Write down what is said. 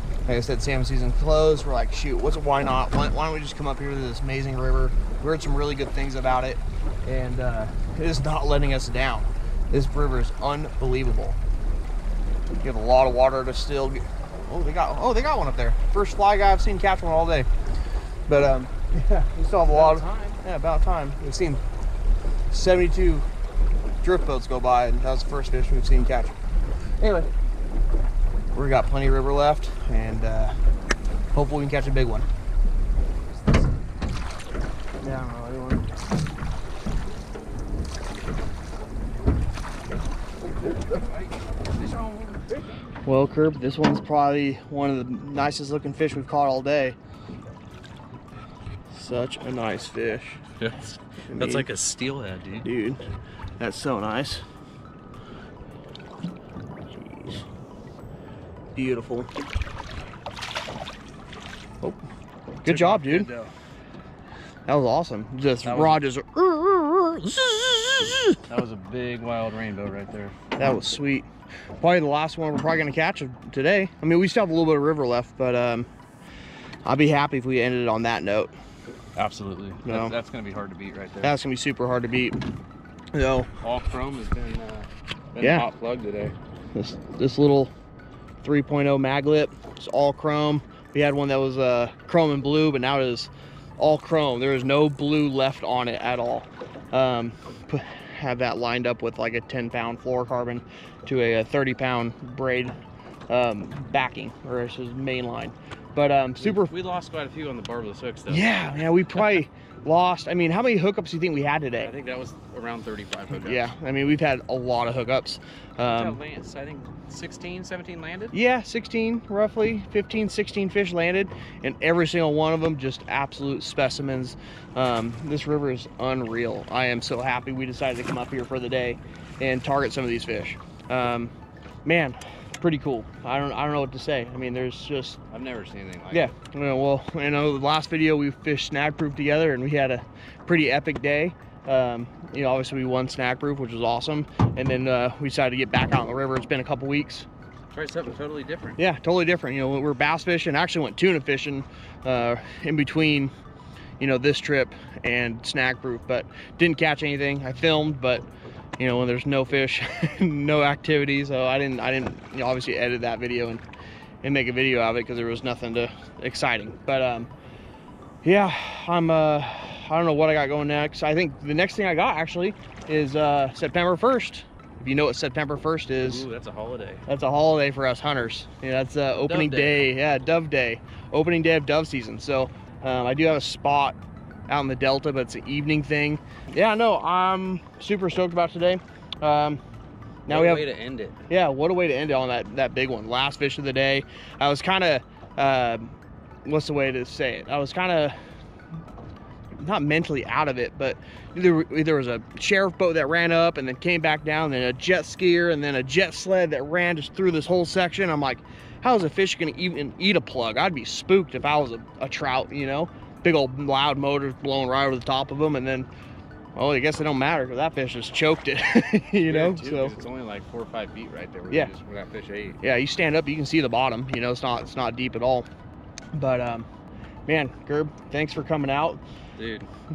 like I said, salmon season closed. We're like, shoot, what's why not? Why, why don't we just come up here to this amazing river? We heard some really good things about it, and uh, it is not letting us down. This river is unbelievable. You have a lot of water to still. Get, oh, they got oh they got one up there. First fly guy I've seen catch one all day. But um, yeah, we still have a lot of time. yeah about time. We've seen 72 drift boats go by, and that was the first fish we've seen catch. Anyway, we got plenty of river left, and uh, hopefully we can catch a big one. Yeah, I don't know. anyone- Well, Curb, this one's probably one of the nicest looking fish we've caught all day. Such a nice fish. That's, that's like a steelhead, dude. Dude, that's so nice. Jeez. Beautiful. Oh, good job, dude. Good, That was awesome. Just That was- just. That was a big wild rainbow right there. That was sweet. Probably the last one we're probably gonna catch today. I mean, we still have a little bit of river left, but um, I'll be happy if we ended it on that note. Absolutely. No. That's, to be hard to beat right there. That's gonna be super hard to beat. Know, All chrome has been, uh, been Yeah. a hot plug today. this this little 3.0 Mag Lip, it's all chrome. We had one that was uh, chrome and blue, but now it is all chrome. There is no blue left on it at all. Um, have that lined up with like a 10 pound fluorocarbon to a, uh 30 pound braid um, backing, or it's his main line. But um, super We lost quite a few on the barbless hooks, though. Yeah, yeah, we probably lost. I mean, how many hookups do you think we had today? I think that was around 35 hookups. Yeah, I mean, we've had a lot of hookups. Um, Lance, I think 16, 17 landed. yeah, 16 roughly, 15, 16 fish landed, and every single one of them just absolute specimens. Um, this river is unreal. I am so happy we decided to come up here for the day and target some of these fish. Um, man, pretty cool. I don't, I don't know what to say. I mean, there's just I've never seen anything like Yeah, it. well, well, you know, the last video we fished snag proof together and we had a pretty epic day. Um, you know, obviously we won snag proof, which was awesome. And then uh, we decided to get back out on the river. It's been a couple weeks. Try something totally different. Yeah, totally different. You know, we we're bass fishing. Actually went tuna fishing uh, in between, you know, this trip and snag proof, but didn't catch anything. I filmed, but you know, when there's no fish, no activity, so I didn't, I didn't, you know, obviously edit that video and and make a video of it because there was nothing to exciting. But um, yeah, I'm uh, I don't know what I got going next. I think the next thing I got actually is uh, September 1st. If you know what September 1st is, Ooh, that's a holiday. that's a holiday for us hunters. Yeah, that's uh, opening day. day. Yeah, dove day. Opening day of dove season. So um, I do have a spot out in the Delta, but it's an evening thing. Yeah, no, I'm super stoked about today. Um, now What we a have way to end it. yeah, what a way to end it on that that big one. Last fish of the day. I was kind of, uh, what's the way to say it? I was kind of not mentally out of it, but there, there was a sheriff boat that ran up and then came back down, then a jet skier, and then a jet sled that ran just through this whole section. I'm like, how is a fish gonna even eat a plug? I'd be spooked if I was a, a trout, you know? Big old loud motors blowing right over the top of them, and then, well, I guess it don't matter because that fish just choked it, you know? Yeah, too, so it's only like four or five feet right there where, Yeah. just, where that fish ate. yeah, you stand up, you can see the bottom. You know, it's not it's not deep at all. But um, man, Gerb, thanks for coming out. Dude,